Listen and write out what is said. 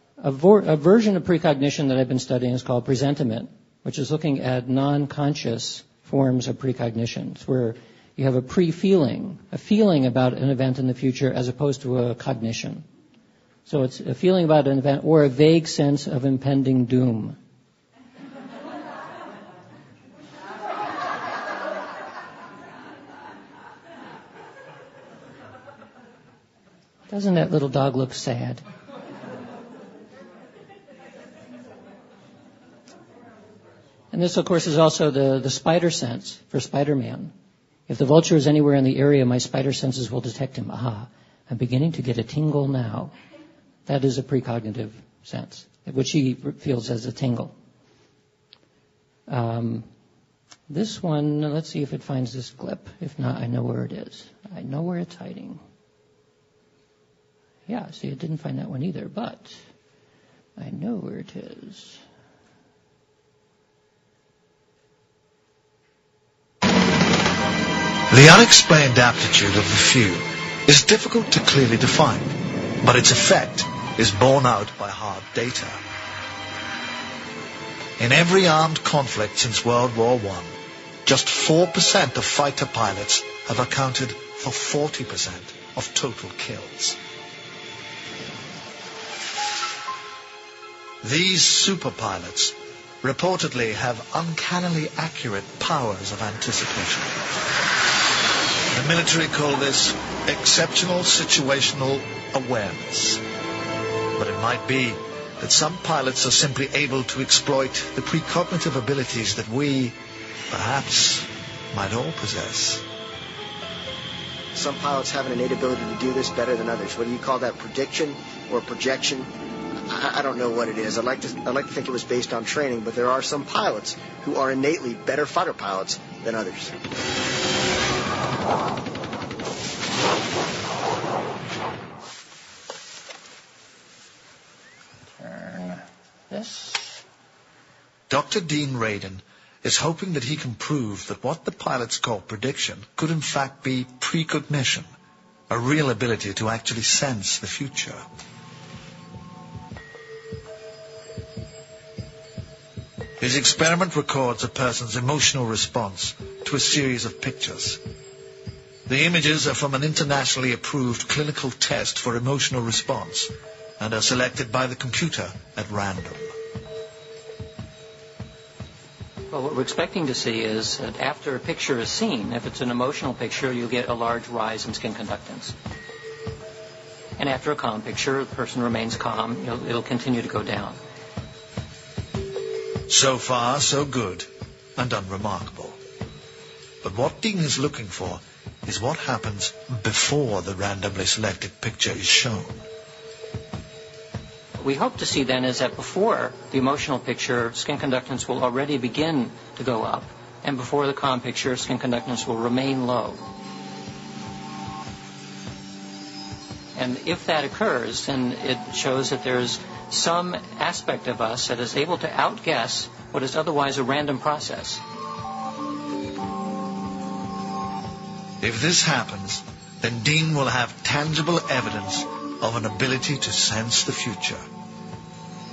a, a version of precognition that I've been studying is called presentiment, which is looking at non-conscious forms of precognitions, where you have a pre-feeling, a feeling about an event in the future as opposed to a cognition. So it's a feeling about an event or a vague sense of impending doom. Doesn't that little dog look sad? And this, of course, is also the, the spider sense for Spider-Man. If the vulture is anywhere in the area, my spider senses will detect him. Aha, I'm beginning to get a tingle now. That is a precognitive sense, which he feels as a tingle. Um, this one, let's see if it finds this clip. If not, I know where it is. I know where it's hiding. Yeah, see, it didn't find that one either, but I know where it is. The unexplained aptitude of the few is difficult to clearly define, but its effect is borne out by hard data. In every armed conflict since World War I, just 4% of fighter pilots have accounted for 40% of total kills. These superpilots reportedly have uncannily accurate powers of anticipation. The military call this exceptional situational awareness. But it might be that some pilots are simply able to exploit the precognitive abilities that we, perhaps, might all possess. Some pilots have an innate ability to do this better than others. Whether you call that prediction or projection, I, I don't know what it is. I'd like to I'd like to think it was based on training, but there are some pilots who are innately better fighter pilots than others. Turn this. Dr. Dean Radin is hoping that he can prove that what the pilots call prediction could in fact be precognition, a real ability to actually sense the future. His experiment records a person's emotional response to a series of pictures. The images are from an internationally approved clinical test for emotional response and are selected by the computer at random. Well, what we're expecting to see is that after a picture is seen, if it's an emotional picture, you'll get a large rise in skin conductance. And after a calm picture, the person remains calm. It'll, it'll continue to go down. So far, so good and unremarkable. But what Dean is looking for is what happens before the randomly selected picture is shown. What we hope to see then is that before the emotional picture, skin conductance will already begin to go up, and before the calm picture, skin conductance will remain low. And if that occurs, then it shows that there's some aspect of us that is able to outguess what is otherwise a random process. If this happens, then Dean will have tangible evidence of an ability to sense the future.